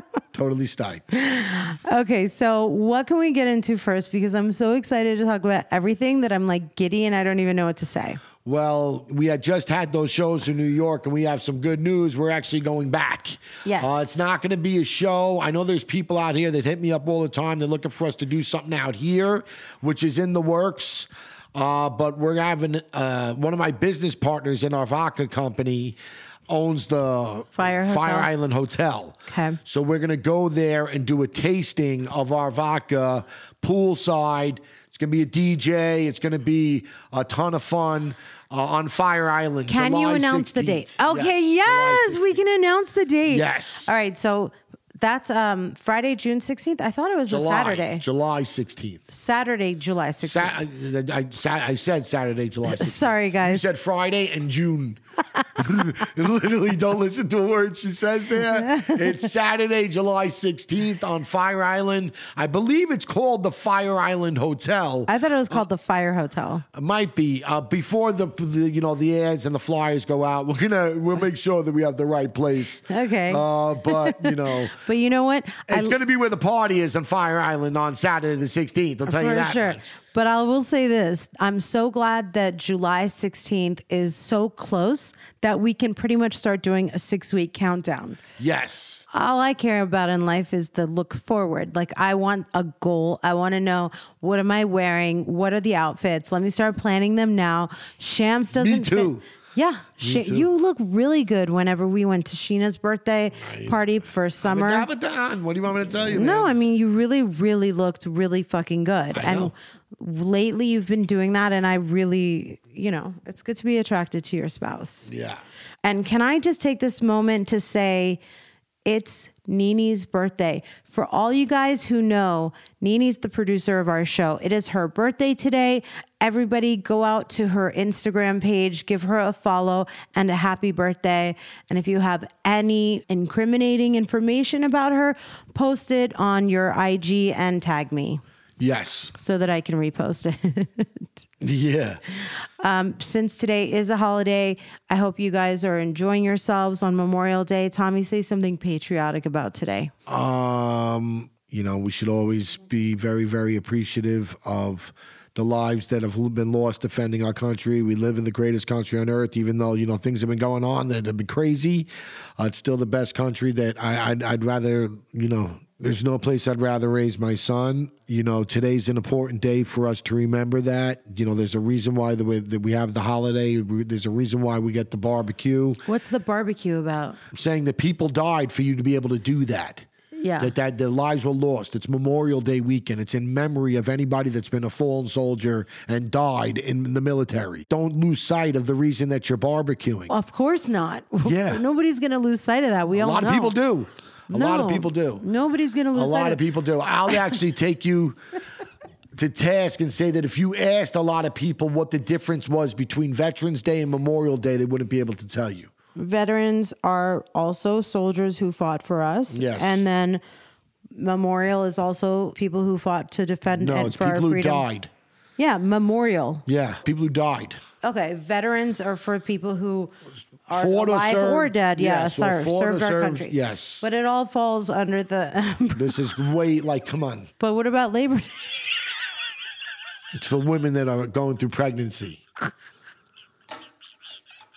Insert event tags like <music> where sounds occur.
totally stoked Okay, so what can we get into first? Because I'm so excited to talk about everything that I'm like giddy and I don't even know what to say. Well, we had just had those shows in New York, and we have some good news. We're actually going back. Yes. Uh, it's not going to be a show. I know there's people out here that hit me up all the time. They're looking for us to do something out here, which is in the works. Uh, but we're having uh, one of my business partners in our vodka company owns the Fire Hotel. Fire Island Hotel. Okay. So we're going to go there and do a tasting of our vodka poolside. It's going to be a DJ. It's going to be a ton of fun uh, on Fire Island. Can you July announce the 16th. date? Okay, July yes, we 16th. can announce the date. Yes. All right, so that's um, Friday, June 16th. I thought it was a July, Saturday. July 16th. Saturday, July 16th. Sa- I, I- I- I said Saturday, July 16th. Sorry, You guys. said Friday and June. <laughs> Literally, don't listen to a word she says there. It's Saturday, July 16th on Fire Island. I believe it's called the Fire Island Hotel. I thought it was called the Fire Hotel. It might be uh, before the, the you know the ads and the flyers go out. We're gonna we'll make sure that we have the right place. Okay. Uh, but you know. <laughs> But you know what? It's going to be where the party is on Fire Island on Saturday the 16th. I'll tell you for that. sure. much. But I will say this I'm so glad that July 16th is so close that we can pretty much start doing a six week countdown. Yes. All I care about in life is the look forward. Like, I want a goal. I want to know what am I wearing? What are the outfits? Let me start planning them now. Shams doesn't. fit- too. Yeah, Sha- you look really good. Whenever we went to Sheena's birthday party for summer, Abadan, what do you want me to tell you? no, man? I mean you really, really looked really fucking good. I and know. lately you've been doing that, and I really, you know, it's good to be attracted to your spouse. Yeah. And can I just take this moment to say it's Nini's birthday. For all you guys who know, Nini's the producer of our show. It is her birthday today. Everybody go out to her Instagram page, give her a follow and a happy birthday. And if you have any incriminating information about her, post it on your IG and tag me Yes. so that I can repost it. Yeah. since today is a holiday, I hope you guys are enjoying yourselves on Memorial Day. Tommy, say something patriotic about today. Um, you know, we should always be very, very appreciative of the lives that have been lost defending our country. We live in the greatest country on earth, even though, you know, things have been going on that have been crazy. Uh, it's still the best country that I, I'd, I'd rather, you know, there's no place I'd rather raise my son. You know, today's an important day for us to remember that. You know, there's a reason why the way that we have the holiday. We- There's a reason why we get the barbecue. What's the barbecue about? I'm saying that people died for you to be able to do that. Yeah. That that their lives were lost. It's Memorial Day weekend. It's in memory of anybody that's been a fallen soldier and died in the military. Don't lose sight of the reason that you're barbecuing. Of course not. <laughs> Yeah. Nobody's going to lose sight of that. We a all lot know. of people do. A lot of No. people do. Nobody's going to lose A sight lot of people <laughs> do. I'll actually take you to task and say that if you asked a lot of people what the difference was between Veterans Day and Memorial Day, they wouldn't be able to tell you. Veterans are also soldiers who fought for us. Yes. And then Memorial is also people who fought to defend No, and it's for our people who freedom. died. Yeah, Memorial. Yeah, people who died. Okay, veterans are for people who are Fought or alive or served, dead. Yeah, yes, or served, fought or served our served, country. yes. but it all falls under the. <laughs> This is way like, come on. but what about Labor <laughs> Day? It's for women that are going through pregnancy.